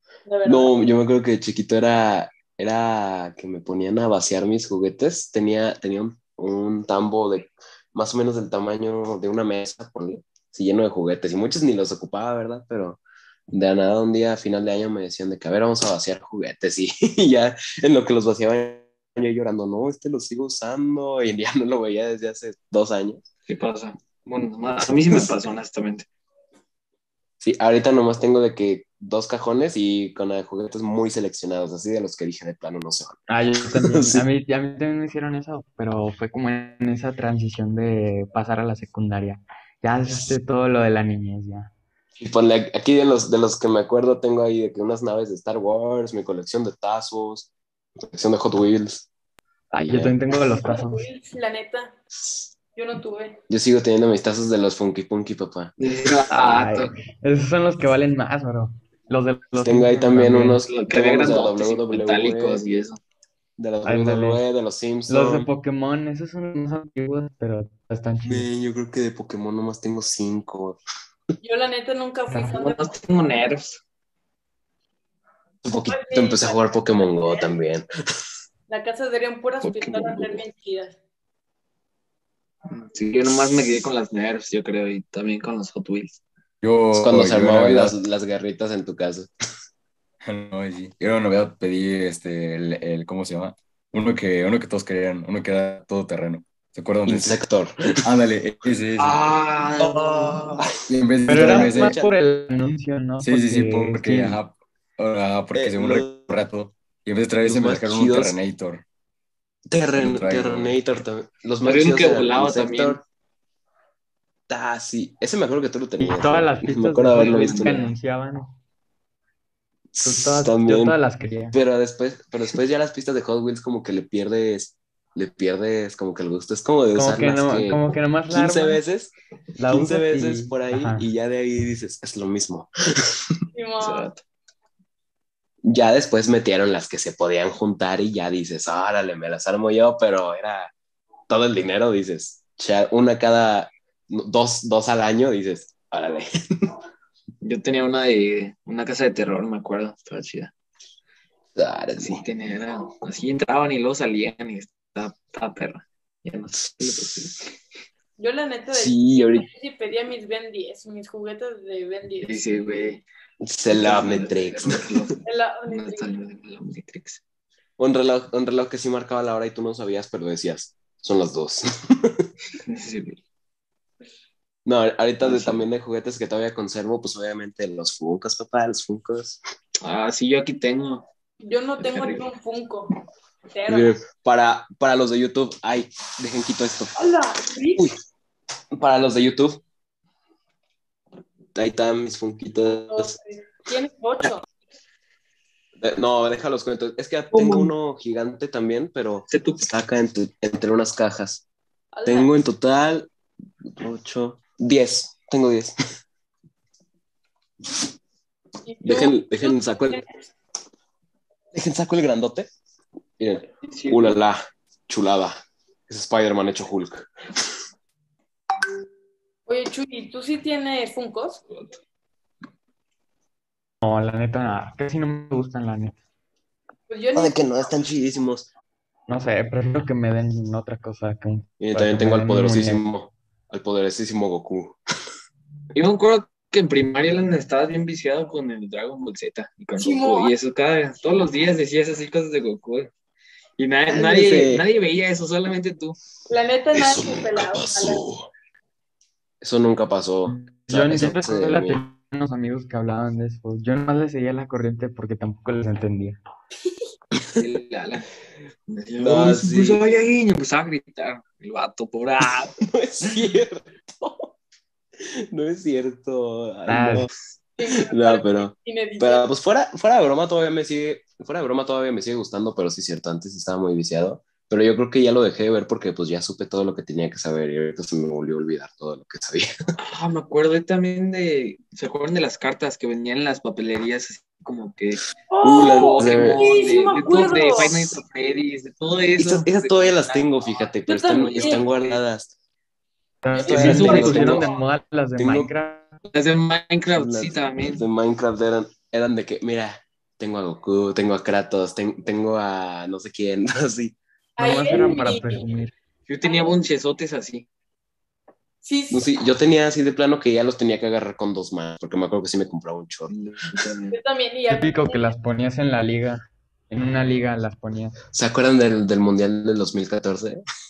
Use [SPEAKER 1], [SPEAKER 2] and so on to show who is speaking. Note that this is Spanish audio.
[SPEAKER 1] la verdad.
[SPEAKER 2] No, yo me acuerdo que de chiquito era, era que me ponían a vaciar mis juguetes. Tenía, tenía un, un tambo de más o menos del tamaño de una mesa, ponle, sí, lleno de juguetes. Y muchos ni los ocupaba, ¿verdad? Pero de la nada un día a final de año me decían de que, a ver, vamos a vaciar juguetes. Y, ya en lo que los vaciaba yo llorando, no, este lo sigo usando. Y ya no lo veía desde hace dos años.
[SPEAKER 3] ¿Qué pasa? Bueno, más- a mí sí me pasó, honestamente.
[SPEAKER 2] Sí, ahorita nomás tengo de que dos cajones y con eh, juguetes muy seleccionados, así de los que dije de plano no se van.
[SPEAKER 4] Ah, yo también.
[SPEAKER 2] Sí.
[SPEAKER 4] A mí, a mí también me hicieron eso, pero fue como en esa transición de pasar a la secundaria. Ya haces todo lo de la niñez, ya.
[SPEAKER 2] Y ponle, aquí de los, de los que me acuerdo tengo ahí de que unas naves de Star Wars, mi colección de tazos, mi colección de Hot Wheels.
[SPEAKER 4] Ay, yo también tengo los tazos.
[SPEAKER 1] La neta, yo no tuve.
[SPEAKER 2] Yo sigo teniendo mis tazos de los Funky Punky, papá.
[SPEAKER 3] Ah,
[SPEAKER 4] Ay, Esos son los que valen más, bro. Los de los
[SPEAKER 2] Tengo ahí también unos
[SPEAKER 3] lo que había
[SPEAKER 2] tengo los de la
[SPEAKER 3] grandotes y
[SPEAKER 2] WWE,
[SPEAKER 3] metálicos y eso.
[SPEAKER 2] de los
[SPEAKER 4] Ay, dale.
[SPEAKER 2] WWE, E, de los
[SPEAKER 4] Los de
[SPEAKER 2] Simpsons.
[SPEAKER 4] Pokémon, esos son más antiguos, pero están chidos.
[SPEAKER 2] Man, yo creo que de Pokémon nomás tengo cinco.
[SPEAKER 1] Yo la neta nunca fui fan de
[SPEAKER 3] No tengo nervios.
[SPEAKER 2] Un poquito empecé a jugar Pokémon Go también.
[SPEAKER 1] la casa serían puras
[SPEAKER 3] Pokémon.
[SPEAKER 1] pistolas ver bien chidas.
[SPEAKER 3] Sí, yo nomás me quedé con las nerfs, yo creo, y también con los Hot Wheels.
[SPEAKER 5] Yo,
[SPEAKER 2] Es cuando se
[SPEAKER 5] Oh, yo en
[SPEAKER 2] armaban
[SPEAKER 5] Navidad-
[SPEAKER 2] las, las garritas en tu casa.
[SPEAKER 5] No, sí. Yo en Navidad pedí este, el, el- ¿cómo se llama? Uno que, uno que todos querían, uno que era todo terreno. ¿Se acuerdan de ese?
[SPEAKER 2] Insector.
[SPEAKER 5] Ándale, ese, ese.
[SPEAKER 3] Ah,
[SPEAKER 5] Y en vez de
[SPEAKER 4] Pero era
[SPEAKER 5] darme
[SPEAKER 4] más
[SPEAKER 5] ese-
[SPEAKER 4] por el anuncio, ¿no?
[SPEAKER 5] Sí, sí, sí,
[SPEAKER 4] Porque
[SPEAKER 5] porque,
[SPEAKER 4] sí,
[SPEAKER 5] ajá, ajá, porque
[SPEAKER 2] Eh,
[SPEAKER 5] según
[SPEAKER 2] los-
[SPEAKER 5] recuerdo un rato, y en vez de traer ese
[SPEAKER 2] los
[SPEAKER 5] me
[SPEAKER 2] más
[SPEAKER 5] dejaron un
[SPEAKER 2] chidos.
[SPEAKER 5] Terrenator.
[SPEAKER 2] Terren-
[SPEAKER 5] Un trailer.
[SPEAKER 2] Terrenator también. Los
[SPEAKER 3] Había uno
[SPEAKER 2] chidos
[SPEAKER 3] que
[SPEAKER 2] eran
[SPEAKER 3] volaba también.
[SPEAKER 2] Ah, sí. Ese me acuerdo que tú lo
[SPEAKER 4] Y
[SPEAKER 2] tenías.
[SPEAKER 4] todas
[SPEAKER 2] ¿no?
[SPEAKER 4] las
[SPEAKER 2] Me
[SPEAKER 4] pistas
[SPEAKER 2] acuerdo
[SPEAKER 4] de
[SPEAKER 2] haberlo
[SPEAKER 4] Hot
[SPEAKER 2] visto.
[SPEAKER 4] Wheels que anunciaban, yo todas, yo
[SPEAKER 2] También.
[SPEAKER 4] todas las quería.
[SPEAKER 2] Pero después, pero después ya las pistas de Hot Wheels como que le pierdes, le pierdes como que el gusto. Es como de
[SPEAKER 4] Como que,
[SPEAKER 2] usarlas
[SPEAKER 4] no,
[SPEAKER 2] Pues que
[SPEAKER 4] como que nomás la
[SPEAKER 2] 15
[SPEAKER 4] armas,
[SPEAKER 2] veces,
[SPEAKER 4] la
[SPEAKER 2] 15
[SPEAKER 4] usas y-
[SPEAKER 2] veces por ahí
[SPEAKER 4] ajá.
[SPEAKER 2] y ya de ahí dices, es lo mismo. Ah.
[SPEAKER 1] Simón,
[SPEAKER 2] Ya después metieron las que se podían juntar y ya dices, órale, me las armo yo, pero era todo el dinero, dices, cha- una cada dos, dos al año, dices, órale.
[SPEAKER 3] Yo tenía una de una casa de terror, me acuerdo, estaba chida.
[SPEAKER 2] Ahora
[SPEAKER 3] Así
[SPEAKER 2] sí.
[SPEAKER 3] tenía, era- así entraban y luego salían y estaba, estaba perra. Ya no sé.
[SPEAKER 1] Yo la neta de
[SPEAKER 2] Sí, ahorita
[SPEAKER 1] sí pedía mis Ben 10, mis juguetes de Ben 10.
[SPEAKER 3] Dice, güey.
[SPEAKER 2] se la Matrix.
[SPEAKER 1] La-
[SPEAKER 3] No está el de la Omnitrix.
[SPEAKER 2] Un reloj, un reloj que sí marcaba la hora y tú no sabías, pero decías, son las dos.
[SPEAKER 3] Sí, güey.
[SPEAKER 2] No, ahorita de-
[SPEAKER 3] Sí.
[SPEAKER 2] también de juguetes que todavía conservo, pues obviamente los Funkos, papá, los Funkos.
[SPEAKER 3] Ah, sí, yo aquí tengo.
[SPEAKER 1] Yo no tengo ni un Funko. Cero.
[SPEAKER 2] Miren, Para, para los de YouTube, ay, dejen quito esto.
[SPEAKER 1] ¡Hala! ¿sí?
[SPEAKER 2] Uy. Para los de YouTube. Ahí están mis funquitos.
[SPEAKER 1] Tienes ocho.
[SPEAKER 2] De- No, déjalos cuentos. Es que tengo uno gigante también, pero
[SPEAKER 3] Sé tú.
[SPEAKER 2] está acá entre, entre unas cajas.
[SPEAKER 1] ¡Hala!
[SPEAKER 2] Tengo en total 8, 10. Tengo 10.
[SPEAKER 1] ¿Y tú?
[SPEAKER 2] Dejen, dejen, saco el,
[SPEAKER 1] ¿Tienes?
[SPEAKER 2] dejen, saco el grandote. Miren, ulala, chulada. Es Spider-Man hecho Hulk.
[SPEAKER 1] Oye, Chuy, ¿tú sí tienes Funkos?
[SPEAKER 4] No, la neta, casi no me gustan, la neta.
[SPEAKER 1] Pues yo
[SPEAKER 2] No,
[SPEAKER 1] ni...
[SPEAKER 2] de que no, están chidísimos.
[SPEAKER 4] No sé, prefiero que me den otra cosa que un...
[SPEAKER 2] Y
[SPEAKER 4] Para
[SPEAKER 2] también tengo al
[SPEAKER 4] tener un muñeco.
[SPEAKER 2] poderosísimo, al poderosísimo Goku.
[SPEAKER 3] Yo me acuerdo que en primaria Alan, estabas bien viciado con el Dragon Ball Z y con
[SPEAKER 1] Sí,
[SPEAKER 3] Goku.
[SPEAKER 1] no.
[SPEAKER 3] Y eso cada, todos los días decías así cosas de Goku. Y na-
[SPEAKER 2] Cálmese.
[SPEAKER 3] nadie, nadie veía eso, solamente tú.
[SPEAKER 1] La neta, nada
[SPEAKER 2] Eso
[SPEAKER 1] que
[SPEAKER 2] nunca
[SPEAKER 1] pelado.
[SPEAKER 2] pasó. Eso nunca pasó.
[SPEAKER 4] Yo ni
[SPEAKER 2] Eso
[SPEAKER 4] siempre
[SPEAKER 2] se-
[SPEAKER 4] la tenía unos amigos que hablaban de eso. Yo nomás les seguía la corriente porque tampoco les entendía.
[SPEAKER 3] El Alan. Decía,
[SPEAKER 2] No,
[SPEAKER 3] "Uy,
[SPEAKER 2] sí.
[SPEAKER 3] Pues vaya guiño, empezaba a gritar. El vato por ah,
[SPEAKER 2] No es cierto. No es cierto. Ay,
[SPEAKER 4] Ah,
[SPEAKER 2] no.
[SPEAKER 1] Sí,
[SPEAKER 2] No, pero,
[SPEAKER 1] inédito.
[SPEAKER 2] pero pues fuera, fuera de broma todavía me sigue, fuera de broma todavía me sigue gustando, pero sí es cierto, antes estaba muy viciado, pero yo creo que ya lo dejé de ver porque pues ya supe todo lo que tenía que saber y ahorita se me volvió a olvidar todo lo que sabía.
[SPEAKER 3] Ah, me acuerdo también de. ¿Se acuerdan de las cartas que venían en las papelerías? Así como que.
[SPEAKER 1] ¡Oh!
[SPEAKER 2] Uh, la-
[SPEAKER 3] Pokémon,
[SPEAKER 1] sí, sí
[SPEAKER 3] de,
[SPEAKER 1] me
[SPEAKER 3] de
[SPEAKER 1] acuerdo.
[SPEAKER 3] todo- de Five Nights at Freddy's, de todo eso.
[SPEAKER 2] Esas, esas
[SPEAKER 3] De-
[SPEAKER 2] todavía las tengo, fíjate, pero están,
[SPEAKER 1] también.
[SPEAKER 2] están guardadas.
[SPEAKER 4] Pero
[SPEAKER 3] Sí,
[SPEAKER 4] todavía
[SPEAKER 3] sí,
[SPEAKER 4] se
[SPEAKER 3] sí,
[SPEAKER 4] Ah, pusieron
[SPEAKER 3] sí.
[SPEAKER 4] de moda las de
[SPEAKER 2] Tengo-
[SPEAKER 4] Minecraft.
[SPEAKER 3] Las de Minecraft,
[SPEAKER 2] Las-
[SPEAKER 3] sí,
[SPEAKER 2] las
[SPEAKER 3] también.
[SPEAKER 2] de Minecraft eran, eran de que, mira, tengo a Goku, tengo a Kratos, ten- tengo a no sé quién, así.
[SPEAKER 1] Ahí
[SPEAKER 4] Nomás
[SPEAKER 1] en
[SPEAKER 4] eran para
[SPEAKER 1] mi-
[SPEAKER 4] presumir.
[SPEAKER 3] Yo tenía bonchesotes así.
[SPEAKER 1] Sí, sí,
[SPEAKER 2] No sé, Pues yo tenía así de plano que ya los tenía que agarrar con dos manos, porque me acuerdo que sí me compraba un chorro.
[SPEAKER 1] yo también. Y ya-
[SPEAKER 4] Típico que las ponías en la liga. En una liga las ponías.
[SPEAKER 2] ¿Se acuerdan del, del Mundial del 2014?